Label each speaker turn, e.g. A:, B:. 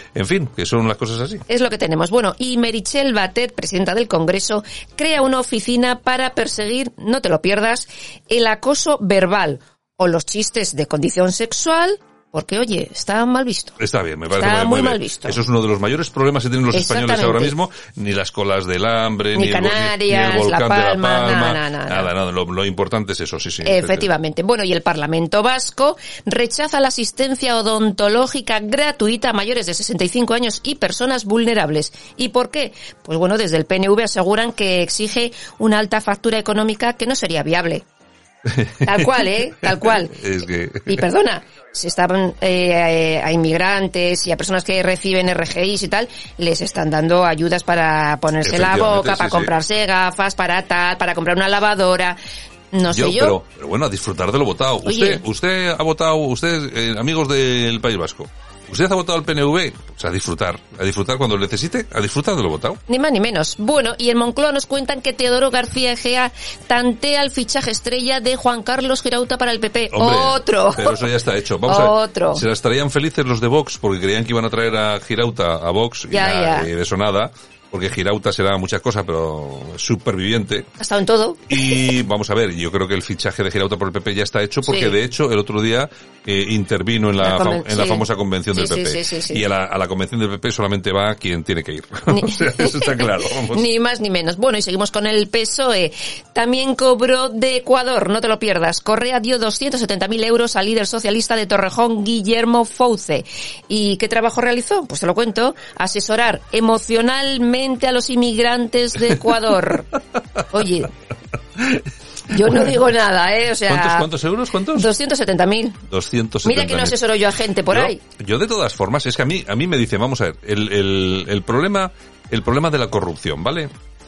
A: En fin, que son las cosas así.
B: Es lo que tenemos. Bueno, y Merichel Batet, presidenta del Congreso, crea una oficina para perseguir, no te lo pierdas, el acoso verbal o los chistes de condición sexual, porque oye, está mal visto.
A: Está bien, me parece
B: Está muy mal visto.
A: Eso es uno de los mayores problemas que tienen los españoles ahora mismo. Ni las colas del hambre,
B: Ni
A: ni, el, ni- ni
B: Canarias,
A: el volcán
B: La Palma,
A: de La Palma.
B: nada, nada, nada.
A: nada, nada. Lo, lo importante es eso, sí, sí.
B: Efectivamente. Bueno, y el Parlamento Vasco rechaza la asistencia odontológica gratuita a mayores de 65 años y personas vulnerables. ¿Y por qué? Pues bueno, desde el PNV aseguran que exige una alta factura económica que no sería viable. Tal cual, ¿eh? Tal cual.
A: Es que...
B: Y perdona, si estaban eh, a inmigrantes y a personas que reciben RGIs y tal, les están dando ayudas para ponerse la boca,
A: sí,
B: para
A: sí.
B: comprarse gafas, para tal, para comprar una lavadora. No sé yo.
A: Pero, pero bueno, a disfrutar de lo votado.
B: Oye.
A: Usted, usted ha votado, usted, eh, amigos del País Vasco, ¿Usted ha votado al PNV? Pues a disfrutar. A disfrutar cuando lo necesite, a disfrutar de lo votado.
B: Ni más ni menos. Bueno, y en Moncloa nos cuentan que Teodoro García Egea tantea el fichaje estrella de Juan Carlos Girauta para el PP.
A: Hombre,
B: Otro.
A: Pero eso ya está hecho. Vamos
B: Otro.
A: a ver. Se las traían felices los de Vox porque creían que iban a traer a Girauta a Vox y,
B: Ya, ya.
A: y de eso nada. Porque Girauta será muchas cosas, pero superviviente.
B: Ha estado en todo.
A: Y vamos a ver, yo creo que el fichaje de Girauta por el PP ya está hecho porque
B: Sí.
A: de hecho el otro día eh, intervino en la, en la famosa convención del
B: Sí,
A: PP.
B: sí, sí, sí.
A: Y a la, a la convención del PP solamente va quien tiene que ir. o sea, eso está claro. vamos.
B: Ni más ni menos. Bueno, y seguimos con el PSOE. También cobró de Ecuador, no te lo pierdas. Correa dio 270.000 euros al líder socialista de Torrejón, Guillermo Fouce. ¿Y qué trabajo realizó? Pues te lo cuento. Asesorar emocionalmente a los inmigrantes de Ecuador. Oye, yo no digo nada, ¿eh? O sea...
A: ¿Cuántos, cuántos euros? ¿Cuántos?
B: 270.000.
A: 270.
B: Mira que no asesoro yo a gente por
A: yo,
B: ahí.
A: Yo de todas formas, es que a mí, a mí me dicen, vamos a ver, el, el, el problema, el problema de la corrupción, ¿vale?